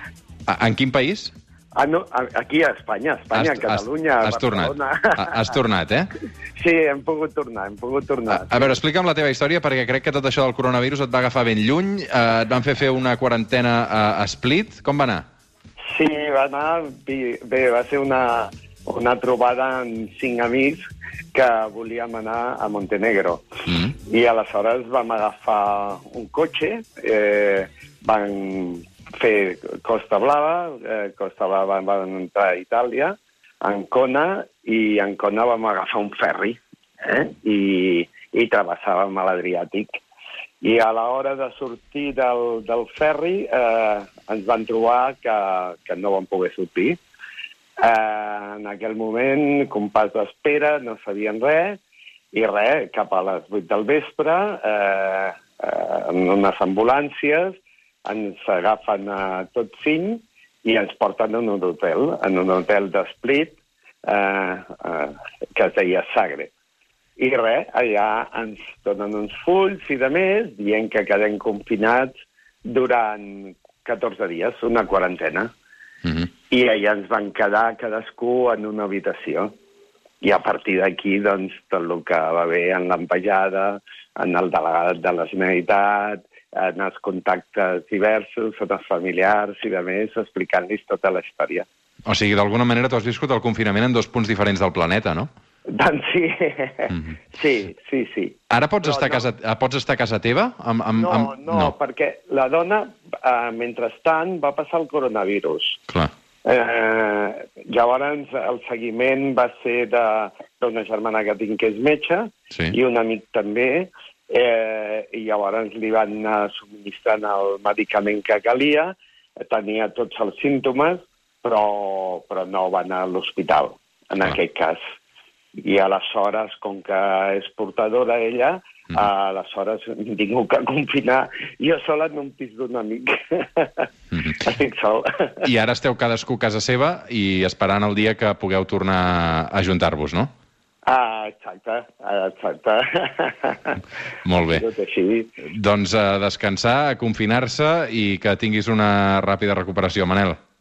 En quin país? Ah, no, a- aquí a Espanya, a Espanya, a Catalunya, has, a has tornat. Barcelona. Ha- Has tornat, eh? Sí, hem pogut tornar, hem pogut tornar. A veure, explica'm la teva història, perquè crec que tot això del coronavirus et va agafar ben lluny. Eh, et van fer fer una quarantena a, a Split. Com va anar? Sí, va anar... Bé, va ser una, una trobada amb cinc amics que volíem anar a Montenegro. Mm. I aleshores vam agafar un cotxe, eh, vam fer Costa Blava, eh, Costa Blava van entrar a Itàlia, Ancona, i Ancona vam agafar un ferri, eh? I, i travessàvem a l'Adriàtic. I a l'hora de sortir del, del ferri eh, ens van trobar que, que no vam poder sortir. Eh, en aquell moment, compàs d'espera, no sabien res, i res, cap a les 8 del vespre, eh, eh, en unes ambulàncies, ens agafen a tots cinc i ens porten a un hotel, en un hotel d'Split, eh, eh, que es deia Sagre. I res, allà ens donen uns fulls i de més, dient que quedem confinats durant 14 dies, una quarantena. Mm -hmm. I allà ens van quedar cadascú en una habitació. I a partir d'aquí, doncs, tot el que va haver en l'ambaixada, en el delegat de la Generalitat, en els contactes diversos, en els familiars i de més, explicant-los tota la història. O sigui, d'alguna manera tu has viscut el confinament en dos punts diferents del planeta, no? Doncs sí, mm -hmm. sí, sí, sí. Ara pots, No, estar, a no. casa, eh, pots estar a casa teva? Amb, amb, No, amb... no, no, perquè la dona, eh, mentrestant, va passar el coronavirus. Clar. Eh, llavors, el seguiment va ser d'una germana que tinc que és metge Sí. i un amic també, eh, i llavors li van anar subministrant el medicament que calia, tenia tots els símptomes, però, però no va anar a l'hospital, en Clar. aquest cas. I aleshores, com que és portadora ella, Mm. aleshores tingut que confinar jo sola en un pis d'un amic. Estic sol. I ara esteu cadascú a casa seva i esperant el dia que pugueu tornar a juntar-vos, no? Ah, exacte, ah, exacte. Molt bé. Tot així. Doncs a descansar, a confinar-se i que tinguis una ràpida recuperació, Manel.